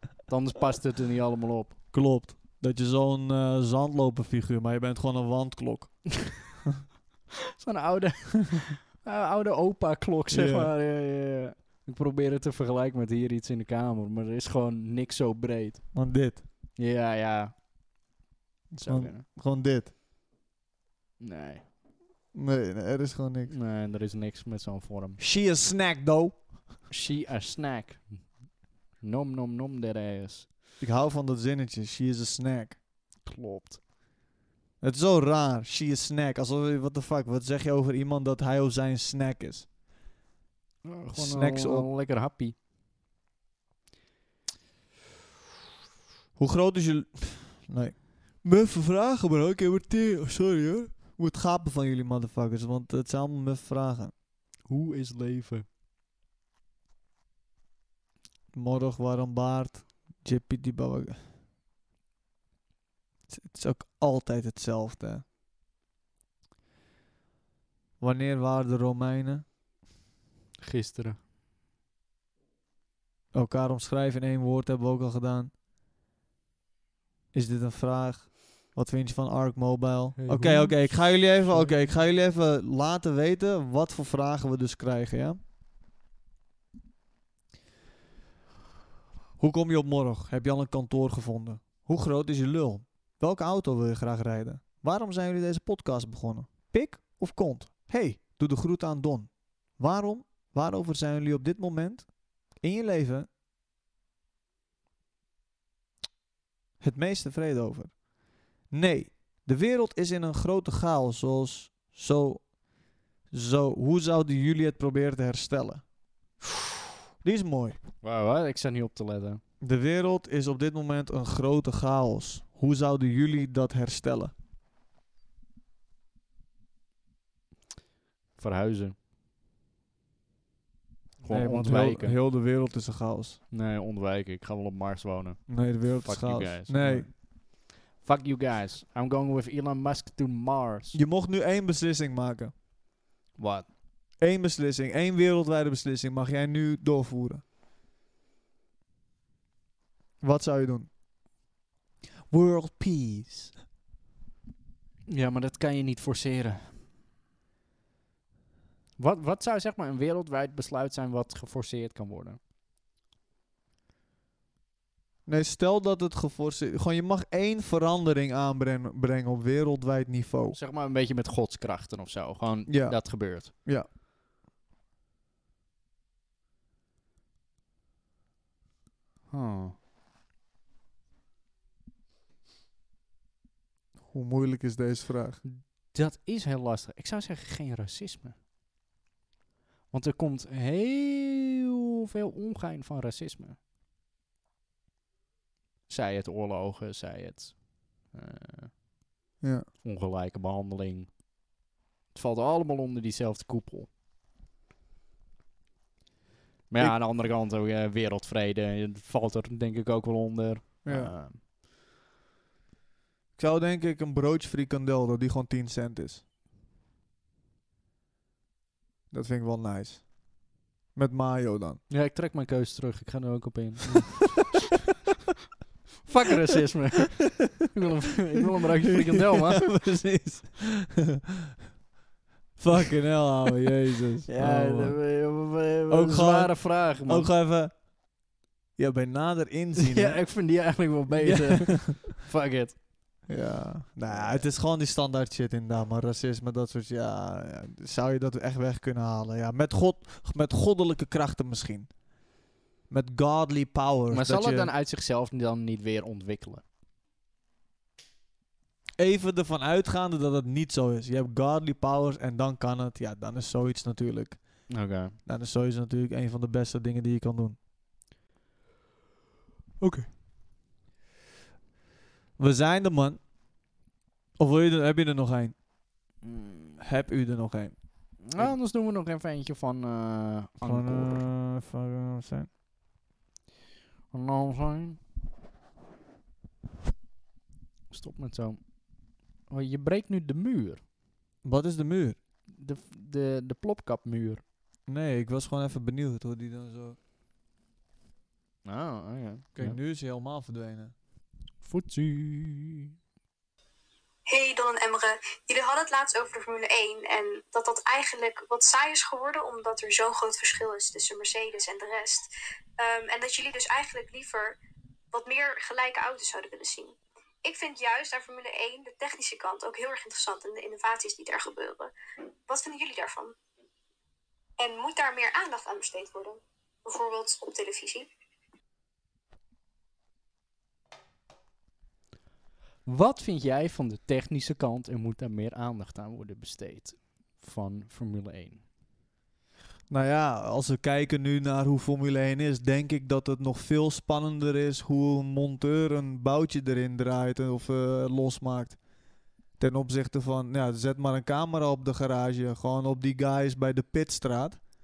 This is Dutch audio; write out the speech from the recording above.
Anders past het er niet allemaal op. Klopt. Dat je zo'n eh zandloperfiguur... Maar je bent gewoon een wandklok. Zo'n oude, eh, oude opa-klok, zeg Ja. maar. Ja, ja, ja. Ik probeer het te vergelijken met hier iets in de kamer, maar er is gewoon niks zo breed. Want dit. Ja, ja. Dat zou Want- kunnen. Gewoon dit. Nee. Nee, nee, er is gewoon niks. Nee, er is niks met zo'n vorm. She a snack, though. She a snack. Nom nom nom that ass. Ik hou van dat zinnetje. She is a snack. Klopt. Het is zo raar. She is snack. Alsof, what the fuck, wat zeg je over iemand dat hij of zij een snack is? Gewoon Snacks al, op. al lekker happy. Hoe groot is je... Nee. Muffe vragen, bro. Ik heb er tien. Oh, Sorry, hoor. Ik moet gapen van jullie motherfuckers, want het zijn allemaal muffe vragen. Hoe is leven? Morg, waarom baard? Jippie die baba. Het is- het is ook altijd hetzelfde. hè. Wanneer waren de Romeinen? Gisteren. Elkaar omschrijven in één woord hebben we ook al gedaan. Is dit een vraag? Wat vind je van Arc Mobile? Hey, Oké, hoe- oké, ik ga jullie even, oké, Sorry. ik ga jullie even laten weten wat voor vragen we dus krijgen, ja? Hoe kom je op morgen? Heb je al een kantoor gevonden? Hoe groot is je lul? Welke auto wil je graag rijden? Waarom zijn jullie deze podcast begonnen? Pik of kont? Hey, doe de groet aan Don. Waarom? Waarover zijn jullie op dit moment in je leven het meest tevreden over? Nee, de wereld is in een grote chaos, zoals zo. Zo, hoe zouden jullie het proberen te herstellen? Die is mooi. Waar, waar? Ik sta niet op te letten. De wereld is op dit moment een grote chaos. Hoe zouden jullie dat herstellen? Verhuizen. Gewoon Nee, want ontwijken. Heel, heel de wereld is een chaos. Nee, ontwijken. Ik ga wel op Mars wonen. Nee, de wereld Fuck is you chaos. guys. Nee, Fuck you guys. I'm going with Elon Musk to Mars. je mocht nu één beslissing maken. Wat? Eén beslissing, één wereldwijde beslissing mag jij nu doorvoeren. Wat zou je doen? World peace. Ja, maar dat kan je niet forceren. Wat, wat zou zeg maar een wereldwijd besluit zijn wat geforceerd kan worden? Nee, stel dat het geforceerd... Gewoon, je mag één verandering aanbrengen brengen op wereldwijd niveau. Zeg maar een beetje met godskrachten of zo. Gewoon Ja. dat gebeurt. Ja. Huh. Hoe moeilijk is deze vraag? Dat is heel lastig. Ik zou zeggen geen racisme. Want er komt heel veel ongein van racisme. Zij het oorlogen, zij het eh, Ja. ongelijke behandeling. Het valt allemaal onder diezelfde koepel. Maar ja, Ik- aan de andere kant ook eh, wereldvrede. Het valt er denk ik ook wel onder. ja. Eh, Ik zou denk ik een broodje frikandel, dat die gewoon 10 cent is. Dat vind ik wel nice. Met mayo dan. ja, ik trek mijn keuze terug. Ik ga er ook op in. Fuck racisme. ik, wil een, ik wil een broodje frikandel, man. Ja, precies. Fucking hell, ouwe, jezus. Oh, ook man. Ook zware gewoon- vragen, man. Ook gewoon even... Ja, bij nader inzien, ja, hè? ik vind die eigenlijk wel beter. Ja. Fuck it. Ja. Nou, ja, het is gewoon die standaard shit inderdaad. Maar racisme, dat soort... Ja, ja, zou je dat echt weg kunnen halen? Ja, met, God, met goddelijke krachten misschien. Met godly power. Maar dat zal het je dan uit zichzelf dan niet weer ontwikkelen? Even ervan uitgaande dat het niet zo is. Je hebt godly powers en dan kan het. Ja, dan is zoiets natuurlijk. Oké. Nou, Dan is zoiets natuurlijk een van de beste dingen die je kan doen. Oké. We zijn er, man. Of wil je er, heb je er nog een? Heb u er nog een? Nou, anders doen we nog even eentje van eh Van, Anker. eh, van, eh, zijn. Van Lam zijn. Stop met zo. Oh, je breekt nu de muur. Wat is de muur? De, de, de plopkapmuur. Nee, ik was gewoon even benieuwd hoe die dan zo... Oh, oh ja. Kijk, Ja. nu is hij helemaal verdwenen. Voetsie. Hey Don en Emre, jullie hadden het laatst over de Formule 1 en dat dat eigenlijk wat saai is geworden omdat er zo'n groot verschil is tussen Mercedes en de rest. Ehm, en dat jullie dus eigenlijk liever wat meer gelijke auto's zouden willen zien. Ik vind juist aan Formule 1 de technische kant ook heel erg interessant en de innovaties die daar gebeuren. Wat vinden jullie daarvan? En moet daar meer aandacht aan besteed worden? Bijvoorbeeld op televisie? Wat vind jij van de technische kant en moet daar meer aandacht aan worden besteed? Van Formule 1. Nou ja, als we kijken nu naar hoe Formule 1 is, denk ik dat het nog veel spannender is hoe een monteur een boutje erin draait of eh, losmaakt. Ten opzichte van, ja, zet maar een camera op de garage, gewoon op die guys bij de pitstraat.